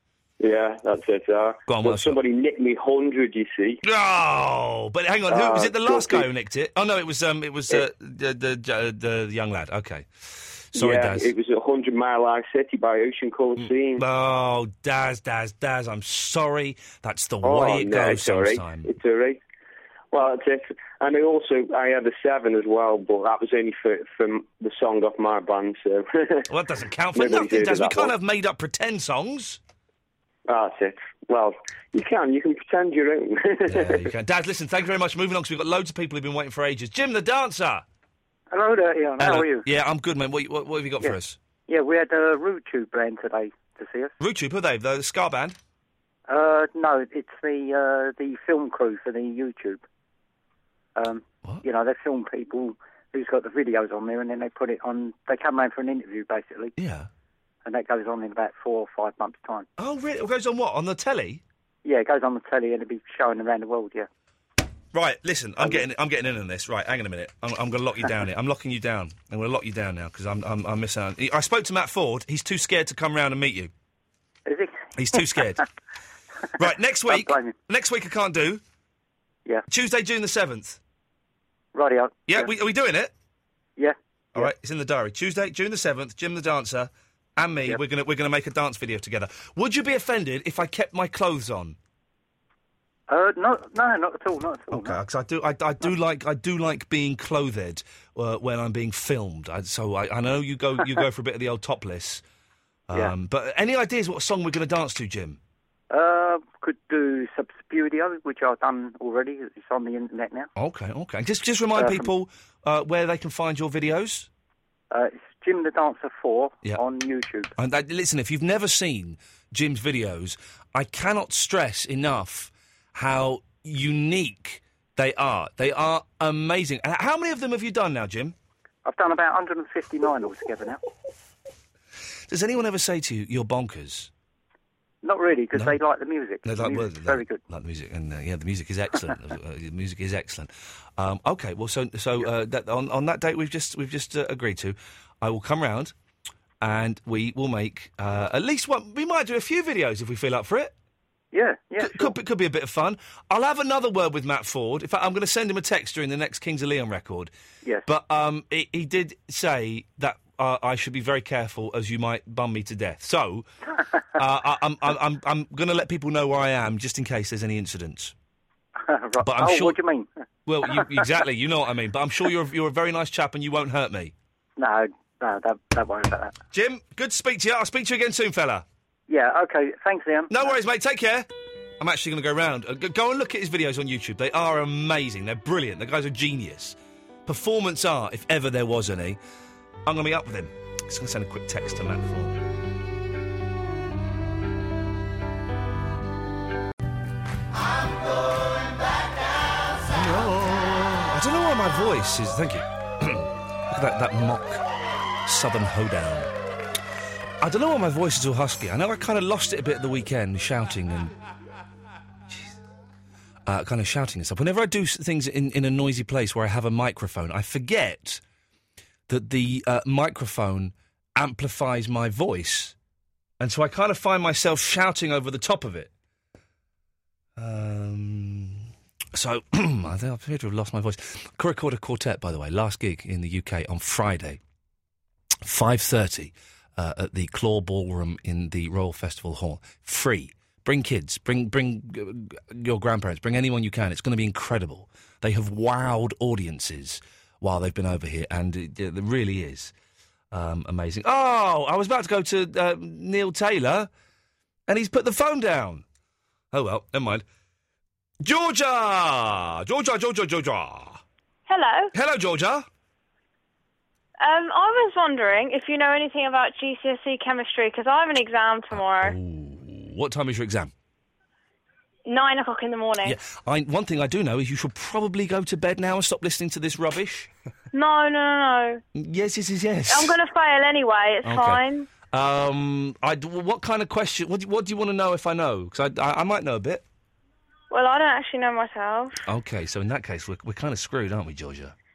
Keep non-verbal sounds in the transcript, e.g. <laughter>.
Yeah, that's it. Uh, Go but on, what else somebody nicked me hundred. You see. Oh, but hang on, who was Uh, it? The last guy Duffy. who nicked it? Oh no, it was um, it was uh, the, the the the young lad. Okay, sorry, yeah, Daz. Mm. It was a hundred mile high city by Ocean Coliseum. Oh, Daz, Daz, Daz. I'm sorry. That's the Oh, way it no, goes it's all right. sometimes. It's all right. Well, that's it. And I also I had a seven as well, but that was only for from the song off my band. So <laughs> well, that doesn't count for nothing, Daz. We can't have made up pretend songs. That's it. Ah, Well, you can. You can pretend your own. There <laughs> you go. Daz, listen, thank you very much. Moving on, because we've got loads of people who've been waiting for ages. Jim, the dancer. Hello there, Ian. How Hello. are you? Yeah, I'm good, man. What, what, what have you got for us? Yeah, we had a Root Tube band today to see us. Rootube, are they? The Scar Band? Uh, no, it's the uh, the film crew for the YouTube. Um, You know, they film people who's got the videos on there, and then they put it on. They come round for an interview, basically. Yeah. And that goes on in about four or five months' time. Oh, really? It goes on what? On the telly? Yeah, it goes on the telly, and it'll be showing around the world. Yeah. Right, listen, I'm getting I'm getting in on this. Right, hang on a minute. I'm, I'm going to lock you down here. I'm locking you down. I'm going to lock you down now because I'm, I'm, I'm missing out. I spoke to Matt Ford. He's too scared to come round and meet you. Is he? He's too <laughs> scared. right, next week. Next week I can't do. Yeah. Tuesday, June the 7th. Rightio. Yeah, We, are we doing it? Yeah. All right, it's in the diary. Tuesday, June the 7th, Jim the Dancer and me, we're going to we're gonna make a dance video together. Would you be offended if I kept my clothes on? Uh, no, no, not at all, not at all. Okay, because Uh, I do, I, I do like, I do like being clothed uh, when I'm being filmed. I, so I, I know you go, you <laughs> go for a bit of the old topless. Um, Yeah. But any ideas what song we're going to dance to, Jim? Uh, could do Subspudio, which I've done already. It's on the internet now. Okay, okay. Just, just remind Um, people uh, where they can find your videos. Uh, it's Jim the Dancer 4 Yeah. on YouTube. And that, listen, if you've never seen Jim's videos, I cannot stress enough how unique they are. They are amazing. And How many of them have you done now, Jim? I've done about 159 altogether now. Does anyone ever say to you, "You're bonkers"? Not really, because they like the music. No, The like, well, music's very good. Like the music, and uh, yeah, the music is <laughs> excellent. Uh, the music is excellent. Um, okay, well, so so uh, that, on on that date we've just we've just uh, agreed to, I will come round, and we will make uh, at least one. We might do a few videos if we feel up for it. Yeah, yeah. Could, could, be, could be a bit of fun. I'll have another word with Matt Ford. In fact, I'm going to send him a text during the next Kings of Leon record. Yes. But um, he, he did say that uh, I should be very careful, as you might bum me to death. So uh, I, I'm, I'm, I'm, I'm going to let people know where I am, just in case there's any incidents. <laughs> right. But I'm oh, sure- what do you mean? Well, you, exactly. You know what I mean. But I'm sure you're you're a very nice chap, and you won't hurt me. No, no, don't, don't worry about that. Jim, good to speak to you. I'll speak to you again soon, fella. Yeah, okay. Thanks, Ian. No worries, mate. Take care. I'm actually going to go round. Uh, g- Go and look at his videos on YouTube. They are amazing. They're brilliant. The guy's a genius. Performance art, if ever there was any. I'm going to be up with him. Just going to send a quick text to Matt Ford. I don't know why my voice is. Thank you. <clears throat> Look at that, that mock southern hoedown. I don't know why my voice is all husky. I know I kind of lost it a bit at the weekend, shouting and uh, kind of shouting and stuff. Whenever I do s- things in, in a noisy place where I have a microphone, I forget that the uh, microphone amplifies my voice And so I kind of find myself shouting over the top of it. Um, so <clears throat> I think I appear to have lost my voice. Cora Corda Quartet, by the way, last gig in the UK on Friday, five thirty uh, at the Claw Ballroom in the Royal Festival Hall. Free. Bring kids. Bring bring uh, your grandparents. Bring anyone you can. It's going to be incredible. They have wowed audiences while they've been over here, and it, it really is um, amazing. Oh, I was about to go to uh, Neil Taylor, and he's put the phone down. Oh well, never mind. Georgia, Georgia, Georgia, Georgia. Hello. Hello, Georgia. Um, I was wondering if you know anything about GCSE E chemistry because I have an exam tomorrow, Oh. What time is your exam? nine o'clock in the morning. Yeah, I, one thing I do know is you should probably go to bed now and stop listening to this <laughs> rubbish. No, no, no, yes, yes, yes, no. yes. I'm gonna fail anyway. It's Okay. fine. Um, I, d- what kind of question? What do, what do you want to know if I know? Because I, I, I might know a bit. Well, I don't actually know myself. Okay, so in that case, we're, we're kind of screwed, aren't we, Georgia?